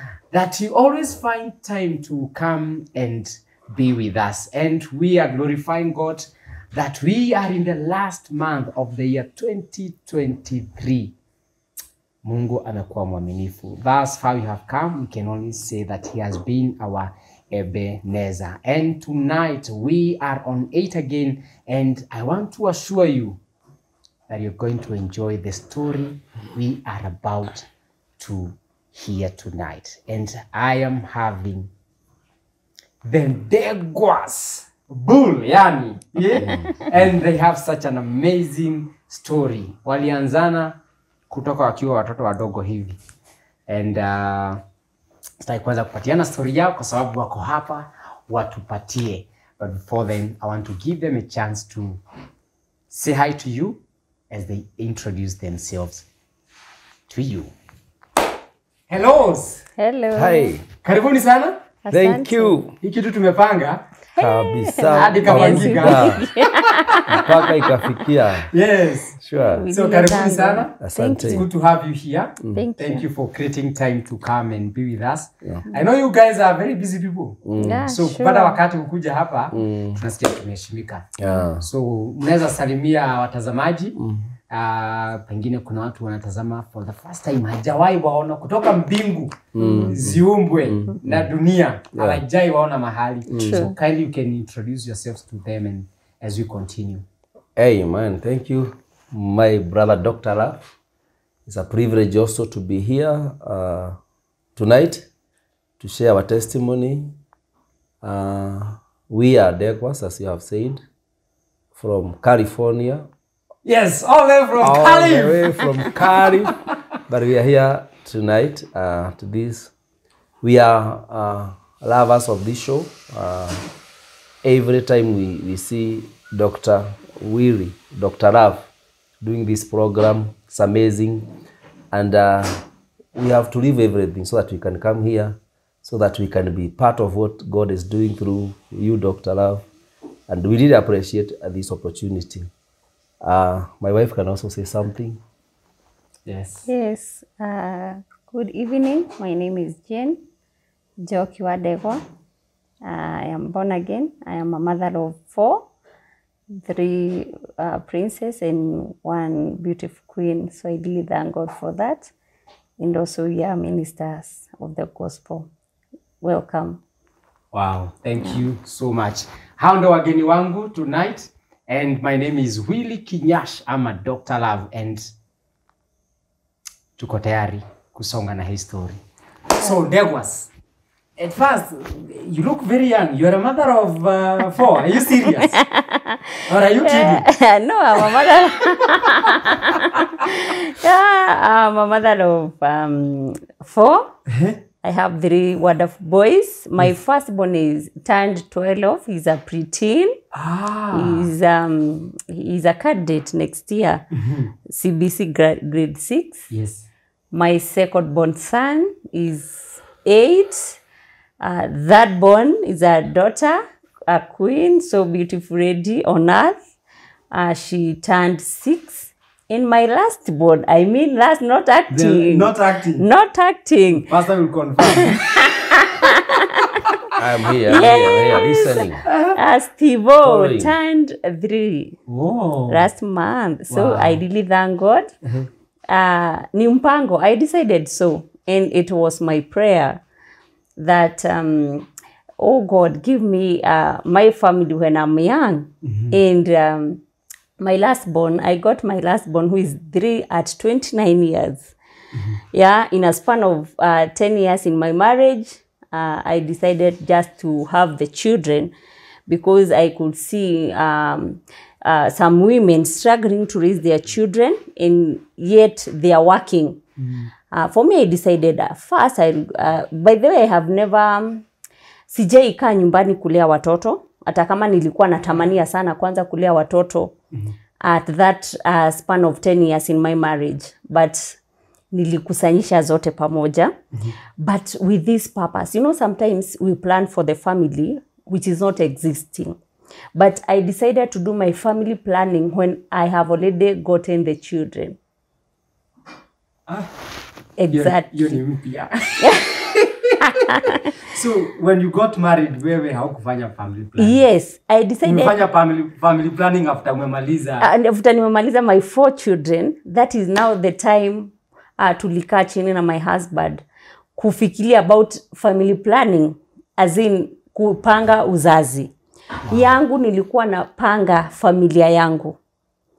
that you always find time to come and be with us. And we are glorifying God that we are in the last month of the year 2023. Mungu amekuwa mwaminifu. Thus far we have come, we can only say that he has been our Ebenezer. And tonight we are on 8 again, and I want to assure you that you're going to enjoy the story we are about to hear tonight. And I am having the Degwas bull, yani. Yeah? and they have such an amazing story. Walianzana kutoka wakiwa watoto wadogo hivi. And uh, sitaki kwanza kupatiana story yao kwa sababu wako hapa watupatie. But before then, I want to give them a chance to say hi to you as they introduce themselves to you. Hellos. Hello. Hi. Karibuni sana. Thank you. Hii kitu tumepanga. Kabisa. Mpaka ikafikia. Yes. Sure. So karibuni sana. Asante. It's good to have you here. Thank Thank you. you for creating time to come and be with us. I know you guys are very busy people. Yeah, So sure. kupata wakati kukuja hapa tunasikia tumeheshimika. Yeah. So mnaweza salimia watazamaji. Uh, pengine kuna watu wanatazama for the first time hajawahi waona kutoka mbingu ziumbwe na dunia hawajai waona mahali so kindly you can introduce yourselves to them and as we continue Hey, man. Thank you, my brother, Dr. Raf. It's a privilege also to be here uh, tonight to share our testimony. Uh, we are Dekwas, as you have said, from California, yes all the way from all Cali. the way from Cardiff. but we are here tonight uh, to this. We are uh, lovers of this show. Uh, every time we, we see Dr. Willy, Dr. Rav doing this program, it's amazing. And uh, we have to leave everything so that we can come here, so that we can be part of what God is doing through you, Dr. Love. And we really appreciate this opportunity. Uh, my wife can also say something. yes Yes. Uh, good evening. My name is Jane Joki Wadegwa. I am born again. I am a mother of four, three uh, princess and one beautiful queen. So I really thank God for that. And also we are ministers of the gospel. Welcome. Wow, thank yeah. you so much. Hao ndo wageni wangu tonight and my name is Willy Kinyash. I'm a Dr. Love and tuko tayari kusonga na hii story. So Degwas, at first you look very young. You are a mother of uh, four. Are you serious? or are you kidding? no, I'm a mother. yeah, I'm a mother of um, four. I have three wonderful boys. My mm. first born is turned 12. He's a preteen. Ah, He's, um, he's a cadet next year, mm -hmm. CBC grade, grade 6. yes. My second born son is eight. Uh, that born is a daughter, a queen, so beautiful lady on earth. Uh, she turned six. In my last born, I mean last, not acting. not acting. Not acting. Pastor will confirm. I'm here, I'm here, I'm here, listening. Uh, Steve Following. turned three Whoa. last month. So Wow. I really thank God. Uh, ni mpango. I decided so. And it was my prayer that, um, oh God, give me uh, my family when I'm young. Mm-hmm. And um, my last born, I got my last born who is three at 29 years. mm-hmm. Yeah, in a span of uh, 10 years in my marriage, uh, I decided just to have the children because I could see um, uh, some women struggling to raise their children and yet they are working. mm-hmm. Uh, for me, I decided uh, first, I, uh, by the way, I have never, um, sijaikaa nyumbani kulea watoto hata kama nilikuwa natamania sana kwanza kulea watoto at that uh, span of 10 years in my marriage but nilikusanyisha zote pamoja. But with this purpose you know sometimes we plan for the family which is not existing. But i decided to do my family planning when i have already gotten the children. Ah, exactly. You're, mpya. so when you got married wewe haukufanya family planning. yes i decided Umefanya family, family planning after umemaliza. and after nimemaliza my four children that is now the time uh, tulikaa chini na my husband kufikiria about family planning as in kupanga uzazi Wow. yangu nilikuwa napanga familia yangu